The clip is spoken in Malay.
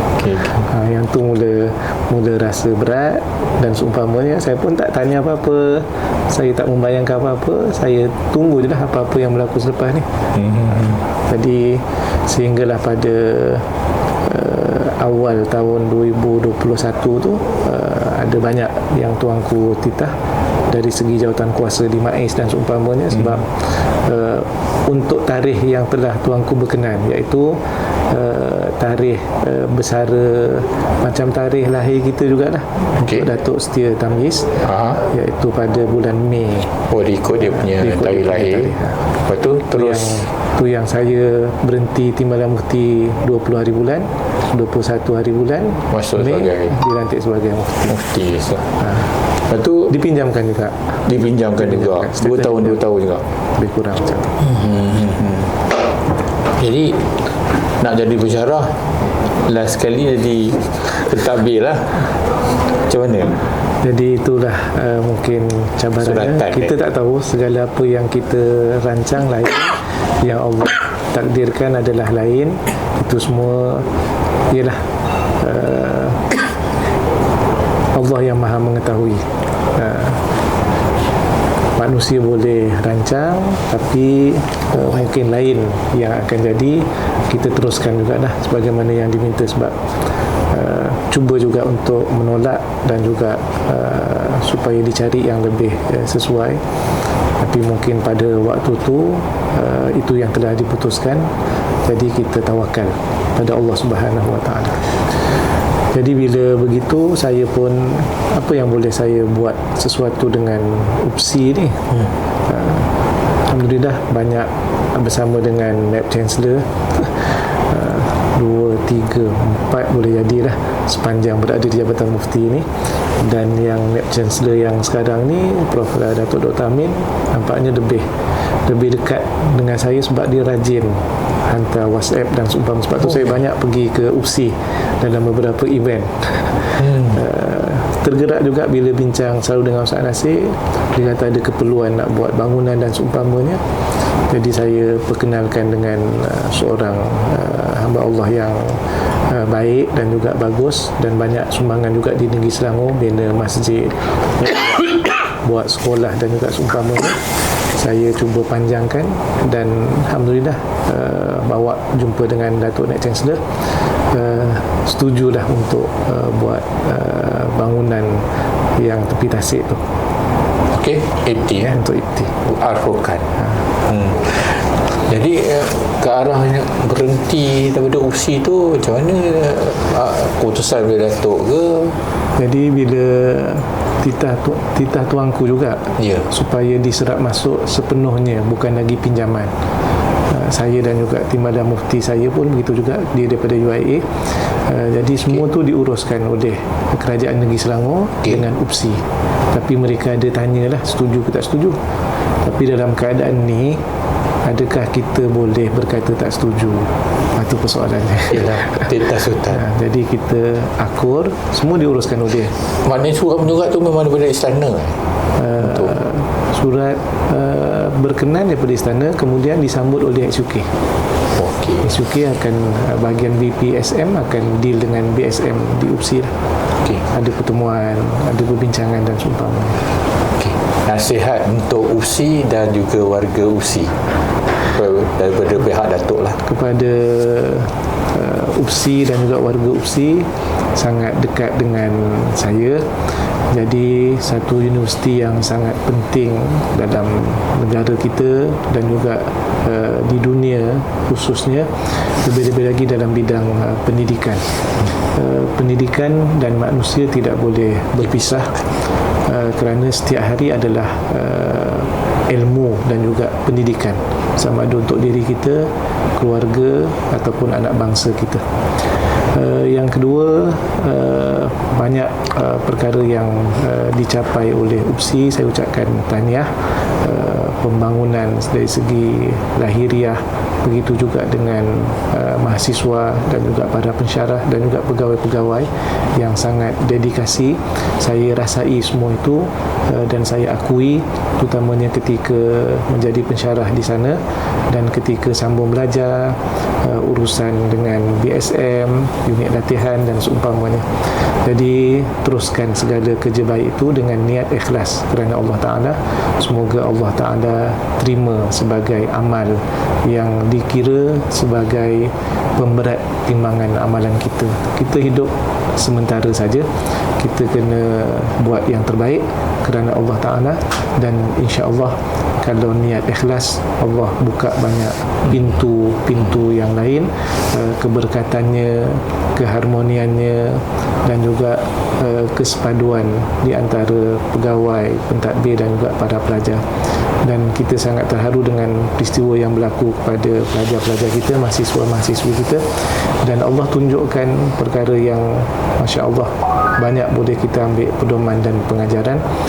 Okey. ha, yang tu mula mula rasa berat dan seumpamanya saya pun tak tanya apa-apa saya tak membayangkan apa-apa saya tunggu je lah apa-apa yang berlaku selepas ni Hmm. jadi sehinggalah pada uh, awal tahun 2021 tu uh, ada banyak yang tuanku titah dari segi jawatan kuasa di MAIS dan seumpamanya sebab uh, untuk tarikh yang telah tuanku berkenan iaitu uh, tarikh uh, bersara macam tarikh lahir kita jugalah Okey. untuk Datuk Setia Tamyiz Ha. iaitu pada bulan Mei Oh, dia ikut dia punya Dia ikut tarikh dia lahir. tarikh, ha. Lepas tu terus yang tu yang saya berhenti Timbalan Mufti 20 hari bulan 21 hari bulan Masuk Mei, sebagai- dilantik sebagai mufti mufti. So. ha. Lepas tu dipinjamkan juga dipinjamkan juga. Dua Statement tahun, dia. dua tahun juga. lebih kurang macam tu Jadi nak jadi pensyarah last sekali jadi pentadbir lah. Macam mana? jadi itulah uh, mungkin cabarannya Suratan, kita eh? tak tahu segala apa yang kita rancang lain yang Allah takdirkan adalah lain itu semua ialah uh, Allah yang maha mengetahui manusia boleh rancang tapi uh, mungkin lain yang akan jadi kita teruskan juga dah sebagaimana yang diminta sebab uh, cuba juga untuk menolak dan juga uh, supaya dicari yang lebih uh, sesuai. Tapi mungkin pada waktu tu uh, itu yang telah diputuskan. Jadi kita tawakal pada Allah Subhanahu Wa Taala jadi bila begitu saya pun apa yang boleh saya buat sesuatu dengan UPSI ni. Hmm. Uh, Alhamdulillah banyak bersama dengan Lab Chancellor uh, dua, tiga, empat boleh jadilah sepanjang berada di Jabatan Mufti ni dan yang Lab Chancellor yang sekarang ni Prof. Datuk Dr. Amin nampaknya lebih lebih dekat dengan saya sebab dia rajin hantar WhatsApp dan seumpama sebab tu saya banyak pergi ke UPSI dalam beberapa event. Hmm. uh, tergerak juga bila bincang selalu dengan Ustaz Nasir. Dia kata ada keperluan nak buat bangunan dan seumpamanya. Jadi saya perkenalkan dengan uh, seorang uh, hamba Allah yang uh, baik dan juga bagus dan banyak sumbangan juga di negeri Selangor. Bina masjid buat sekolah dan juga seumpamanya saya cuba panjangkan dan Alhamdulillah uh, bawa jumpa dengan Datuk Naik Chancellor uh, setujulah untuk uh, buat uh, bangunan yang tepi tasik tu Okey, 80 ya, eh. untuk IPTI Al-Furqan. Hmm. Jadi eh, ke arahnya berhenti daripada usi tu macam mana ah, keputusan bila Datuk ke? jadi bila titah tu, titah tuanku juga. Ya. supaya diserap masuk sepenuhnya bukan lagi pinjaman. Uh, saya dan juga timbalan mufti saya pun begitu juga dia daripada UIA uh, jadi semua tu diuruskan oleh kerajaan negeri Selangor Okey. dengan UPSI. Tapi mereka ada tanyalah setuju ke tak setuju. Tapi dalam keadaan ni adakah kita boleh berkata tak setuju itu persoalannya Sultan. Ha, jadi kita akur semua diuruskan oleh Maknanya surat menyurat tu memang daripada istana. eh? uh, surat uh, berkenan daripada istana kemudian disambut oleh SUK Okey. SUK akan uh, bahagian BPSM akan deal dengan BSM di UPSI lah. Okey. ada pertemuan ada perbincangan dan seumpama Okey. Nasihat untuk USI dan juga warga USI daripada pihak Datuk lah. kepada uh, UPSI dan juga warga UPSI sangat dekat dengan saya. Jadi satu universiti yang sangat penting dalam negara kita dan juga uh, di dunia khususnya lebih-lebih lagi dalam bidang uh, pendidikan. Uh, pendidikan dan manusia tidak boleh berpisah uh, kerana setiap hari adalah uh, ilmu dan juga pendidikan sama ada untuk diri kita, keluarga ataupun anak bangsa kita. Uh, yang kedua uh, banyak uh, perkara yang uh, dicapai oleh UPSI saya ucapkan tahniah uh, pembangunan dari segi lahiriah begitu juga dengan uh, mahasiswa dan juga para pensyarah dan juga pegawai-pegawai yang sangat dedikasi saya rasai semua itu uh, dan saya akui terutamanya ketika menjadi pensyarah di sana dan ketika sambung belajar uh, urusan dengan BSM, unit latihan dan seumpamanya. Jadi teruskan segala kerja baik itu dengan niat ikhlas kerana Allah Taala. Semoga Allah Taala terima sebagai amal yang dikira sebagai pemberat timbangan amalan kita. Kita hidup sementara saja. Kita kena buat yang terbaik kerana Allah Taala dan insya-Allah kalau niat ikhlas Allah buka banyak pintu-pintu yang lain uh, keberkatannya keharmoniannya dan juga uh, kesepaduan di antara pegawai pentadbir dan juga para pelajar dan kita sangat terharu dengan peristiwa yang berlaku kepada pelajar-pelajar kita mahasiswa-mahasiswi kita. Dan Allah tunjukkan perkara yang Masya Allah banyak boleh kita ambil pedoman dan pengajaran.